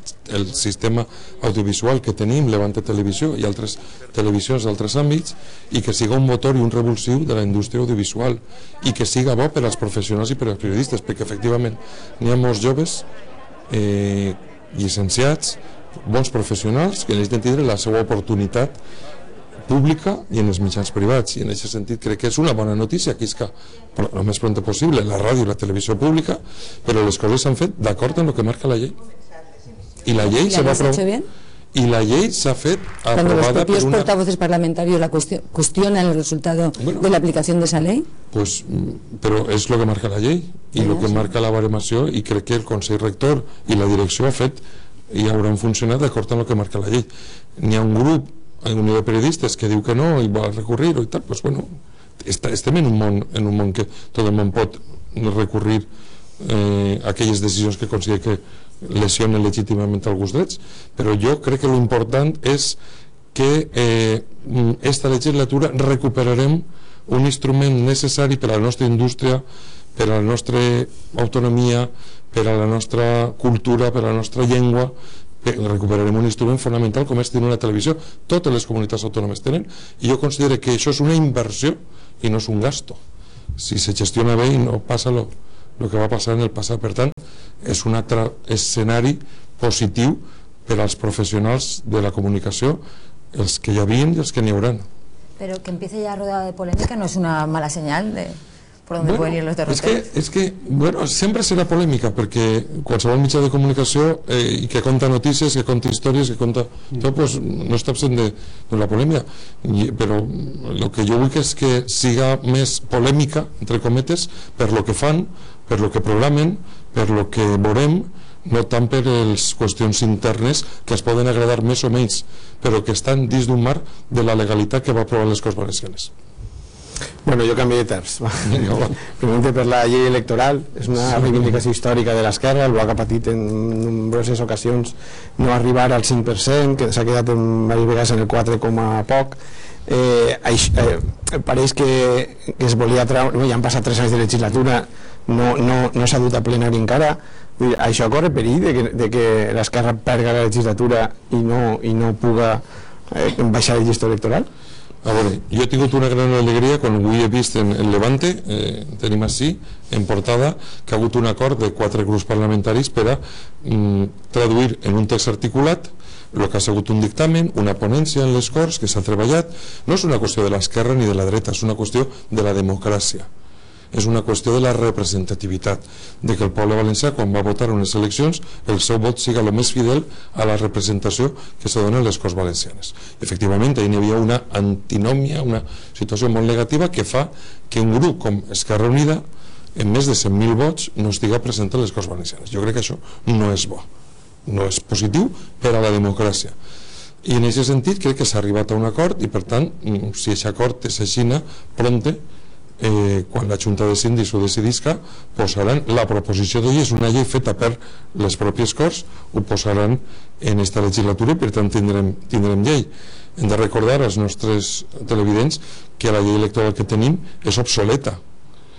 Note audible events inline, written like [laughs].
el sistema audiovisual que tenim, Levante Televisió i altres televisions d'altres àmbits i que siga un motor i un revulsiu de la indústria audiovisual i que siga bo per als professionals i per als periodistes perquè efectivament n'hi ha molts joves eh, llicenciats bons professionals que necessiten tindre la seva oportunitat pública i en els mitjans privats. I en aquest sentit crec que és una bona notícia que és que el més pront possible la ràdio i la televisió pública però les coses s'han fet d'acord amb el que marca la llei. I la llei se va aprovar y la ley se ha fet Cuando los propios una... portavoces parlamentarios la cuestionan el resultado bueno, de la aplicación de esa ley. Pues, pero es lo que marca la ley y lo que marca la baremació i crec que el Consell Rector i la direcció ha fet i hauran funcionat d'acord amb el que marca la llei. N'hi ha un grup, en Unió de Periodistes, que diu que no i vol recurrir i tal, pues bueno, estem en un món, en un món que tot el món pot recurrir eh, aquelles decisions que considera que lesionen legítimament alguns drets, però jo crec que l'important és que eh, esta legislatura recuperarem un instrument necessari per a la nostra indústria, per a la nostra autonomia, per a la nostra cultura, per a la nostra llengua, recuperarem un instrument fonamental com és tenir una televisió. Totes les comunitats autònomes tenen i jo considero que això és una inversió i no és un gasto. Si se gestiona bé i no passa el que va passar en el passat. Per tant, és un altre escenari positiu per als professionals de la comunicació, els que hi havien i els que n'hi hauran. Però que empiece ja rodada de polèmica no és una mala senyal de por donde bueno, pueden ir los derroteros. Es que, es que, bueno, sempre serà polèmica, perquè qualsevol mitjà de comunicació eh, que conta notícies, que conta històries, que conta... Tot, pues, no està absent de, de la polèmica. I, però el que jo vull que és que siga més polèmica, entre cometes, per lo que fan, per lo que programen, per lo que veurem, no tant per les qüestions internes que es poden agradar més o menys, però que estan dins d'un marc de la legalitat que va aprovar les Corts Valencianes. Bueno, jo canvio de terç. [laughs] Pregunte per la llei electoral. És una sí. reivindicació històrica de l'esquerra, el bloc ha patit en nombroses ocasions no arribar al 5%, que s'ha quedat en diverses vegades en el 4, poc. Eh, aix, eh, pareix que, que es volia treure, no, ja han passat 3 anys de legislatura, no, no, no s'ha dut a plenari encara, dir, això corre perill de que, de que l'esquerra perga la legislatura i no, i no puga eh, baixar el llistó electoral? A veure, jo he tingut una gran alegria quan avui he vist en el Levante, eh, tenim així, en portada, que ha hagut un acord de quatre grups parlamentaris per a mm, traduir en un text articulat el que ha sigut un dictamen, una ponència en les Corts que s'ha treballat. No és una qüestió de l'esquerra ni de la dreta, és una qüestió de la democràcia és una qüestió de la representativitat, de que el poble valencià, quan va votar unes eleccions, el seu vot siga el més fidel a la representació que se dona en les Corts Valencianes. Efectivament, hi havia una antinòmia, una situació molt negativa que fa que un grup com Esquerra Unida, en més de 100.000 vots, no estiga present a les Corts Valencianes. Jo crec que això no és bo, no és positiu per a la democràcia. I en aquest sentit crec que s'ha arribat a un acord i per tant, si aquest acord és així, pronte, eh, quan la Junta de Síndics ho decidisca, posaran la proposició de llei, és una llei feta per les pròpies Corts, ho posaran en esta legislatura i per tant tindrem, tindrem llei. Hem de recordar als nostres televidents que la llei electoral que tenim és obsoleta,